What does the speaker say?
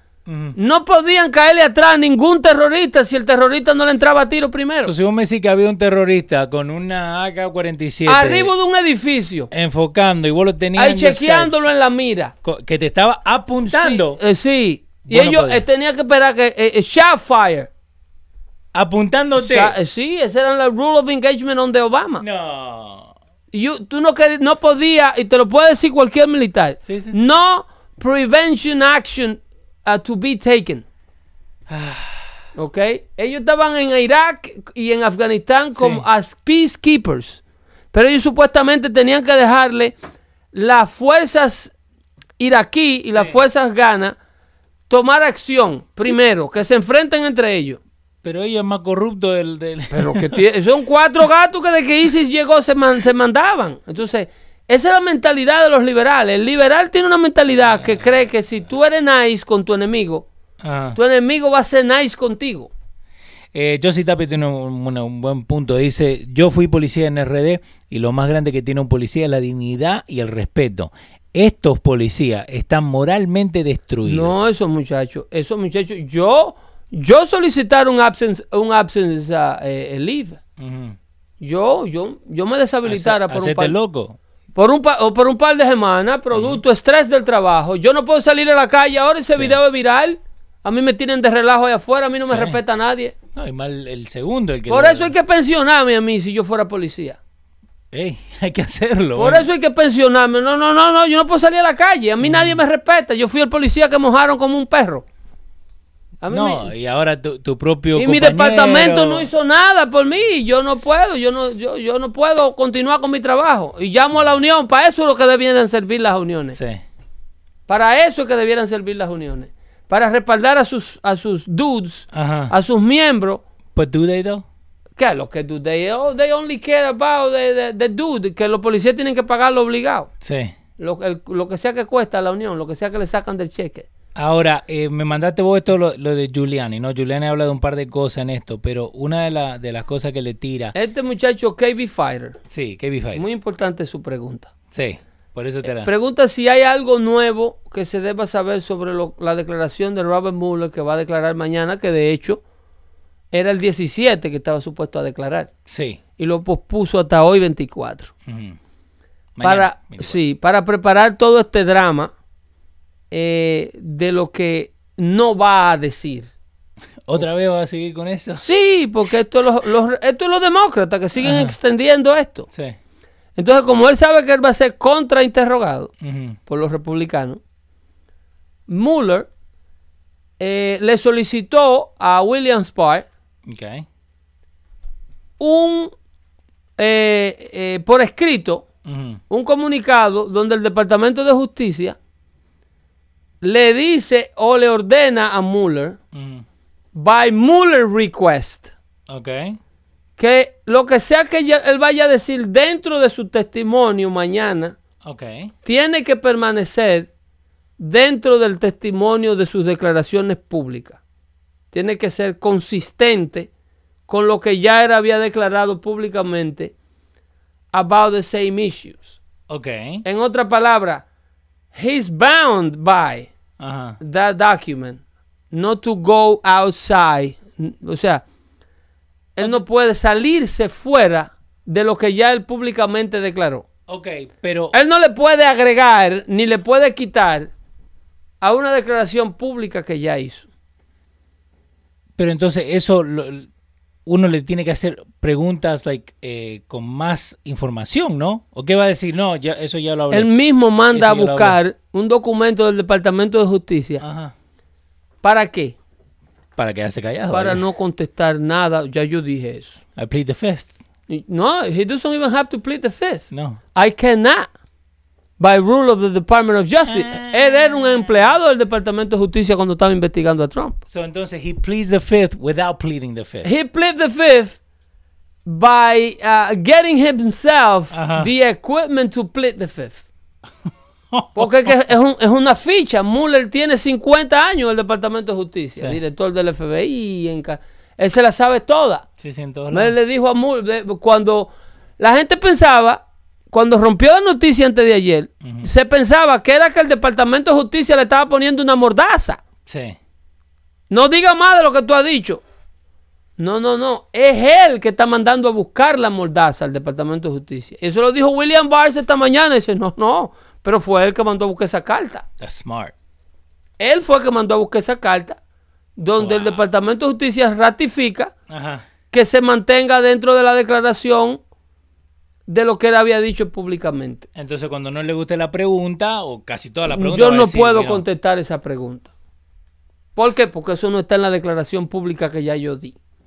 no podían caerle atrás a ningún terrorista si el terrorista no le entraba a tiro primero. So, si vos me decís que había un terrorista con una AK-47 Arriba de un edificio, enfocando y vos lo tenías ahí en your chequeándolo scouts, en la mira. co- que te estaba apuntando, Sí, eh, sí. Y Vos no ellos podías. eh, tenían que esperar que... Eh, eh, shot fire. apuntándote. Sa- eh, sí, esa era la rule of engagement on de Obama. No. You- tú no, quer- no podías, y te lo puede decir cualquier militar, Sí, sí, sí. no prevention action uh, to be taken. ¿Ok? Ellos estaban en Irak y en Afganistán como as peacekeepers, pero ellos supuestamente tenían que dejarle las fuerzas iraquí y las fuerzas afganas tomar acción primero, que se enfrenten entre ellos. Pero ella es más corrupto del. del- Pero que tie- son cuatro gatos que de que ISIS llegó se, man- se mandaban. Entonces, esa es la mentalidad de los liberales. El liberal tiene una mentalidad que cree que si tú eres nice con tu enemigo, Ajá. tu enemigo va a ser nice contigo. Ah. Eh, Josie Tapi tiene un, un- un buen punto. Dice: Yo fui policía en RD y lo más grande que tiene un policía es la dignidad y el respeto. Estos policías están moralmente destruidos. No, esos muchachos, esos muchachos, yo, yo solicitar un absence, un absence ah, eh, eh, leave. Ujú. Yo, yo, yo me deshabilitara Hace- por un hacete par, loco. por un pa- o por un par de semanas, producto estrés del trabajo. Yo no puedo salir a la calle ahora ese video es viral. A mí me tienen de relajo allá afuera, a mí no me Sí. respeta nadie. No, y mal el segundo, el que. Por lo- eso hay que pensionarme a mí si yo fuera policía. Ey, hay que hacerlo. Por bueno. eso hay que pensionarme. No, no, no, no, yo no puedo salir a la calle. A mí nadie me respeta. Yo fui el policía que mojaron como un perro. A mí No, me- y ahora tu, tu propio. y mi compañero- departamento no hizo nada por mí. Yo no puedo, yo no, yo, yo no puedo continuar con mi trabajo. Y llamo a la unión. Para eso es lo que debieran servir las uniones. Sí. Para eso es que debieran servir las uniones. Para respaldar a sus, a sus dudes, Ajá. Pues a sus miembros. But do they though? ¿Qué es lo que do they, oh, they only care about the, the- the dude? Que los policías tienen que pagarlo obligado. Sí. Lo, el- lo que sea que cuesta la unión, lo que sea que le sacan del cheque. Ahora, eh, me mandaste vos esto lo, lo de Giuliani, ¿no? Giuliani habla de un par de cosas en esto, pero una de, la- de las cosas que le tira. Este muchacho KB Fighter, Sí, Kevin Feige. muy importante su pregunta. Sí, por eso te la. Pregunta si hay algo nuevo que se deba saber sobre lo- la declaración de Robert Mueller que va a declarar mañana, que de hecho era el 17 que estaba supuesto a declarar Sí. y lo pospuso hasta hoy 24. Ujú. para, Mañana, 24. sí, para preparar todo este drama eh, de lo que no va a decir. ¿Otra vez vas a seguir con eso? Sí, porque esto es los, los- esto es los demócratas que siguen extendiendo esto. Sí. Entonces, como él sabe que él va a ser contrainterrogado Ujú. por los republicanos, Mueller eh, le solicitó a William Barr Ok. un, eh, eh, por escrito, Ujú. un comunicado donde el Departamento de Justicia le dice o le ordena a Mueller, Ujú. by Mueller request, Ok. que lo que sea que ya- él vaya a decir dentro de su testimonio mañana, Ok. tiene que permanecer dentro del testimonio de sus declaraciones públicas. Tiene que ser consistente con lo que ya él había declarado públicamente about the same issues. Ok. En otra palabra, he's bound by Ajá. that document not to go outside. N- O sea, él no puede salirse fuera de lo que ya él públicamente declaró. Ok, pero. Él no le puede agregar ni le puede quitar a una declaración pública que ya hizo. Pero entonces eso lo- uno le tiene que hacer preguntas like, eh, con más información, ¿no? ¿O qué va a decir? No, ya, eso ya lo hablé. Él mismo manda a Eso yo lo hablé. Ah. buscar un documento del Departamento de Justicia. Ajá. ¿Para qué? Para quedarse callado. Para ahí. no contestar nada. Ya yo dije eso. I plead the fifth. Y- No, he doesn't even have to plead the fifth. No. I cannot. By rule of the Department of Justice. Ah. Él era un empleado del Departamento de Justicia cuando estaba investigando a Trump. So entonces he pleads the fifth without pleading the fifth. He plead the fifth by uh, getting himself Ajá. the equipment to plead the fifth. Porque es, que es, un- es una ficha. Mueller tiene 50 años en el Departamento de Justicia, Sí. director del FBI. en ca- él se la sabe toda. Sí, sí, en todos Él lados. le dijo a Mueller, de- cuando la gente pensaba, cuando rompió la noticia antes de ayer, se pensaba que era que el Departamento de Justicia le estaba poniendo una mordaza. Sí. No diga más de lo que tú has dicho. No, no, no. Es él que está mandando a buscar la mordaza al Departamento de Justicia. Eso lo dijo William Barr esta mañana. Y dice, no, no. Pero fue él que mandó a buscar esa carta. That's smart. Él fue el que mandó a buscar esa carta donde el Departamento de Justicia ratifica Ajá. que se mantenga dentro de la declaración de lo que él había dicho públicamente. Entonces cuando no le guste la pregunta o casi toda la pregunta. Yo va a no decir, puedo you know, contestar esa pregunta. ¿Por qué? Porque eso no está en la declaración pública que ya yo di.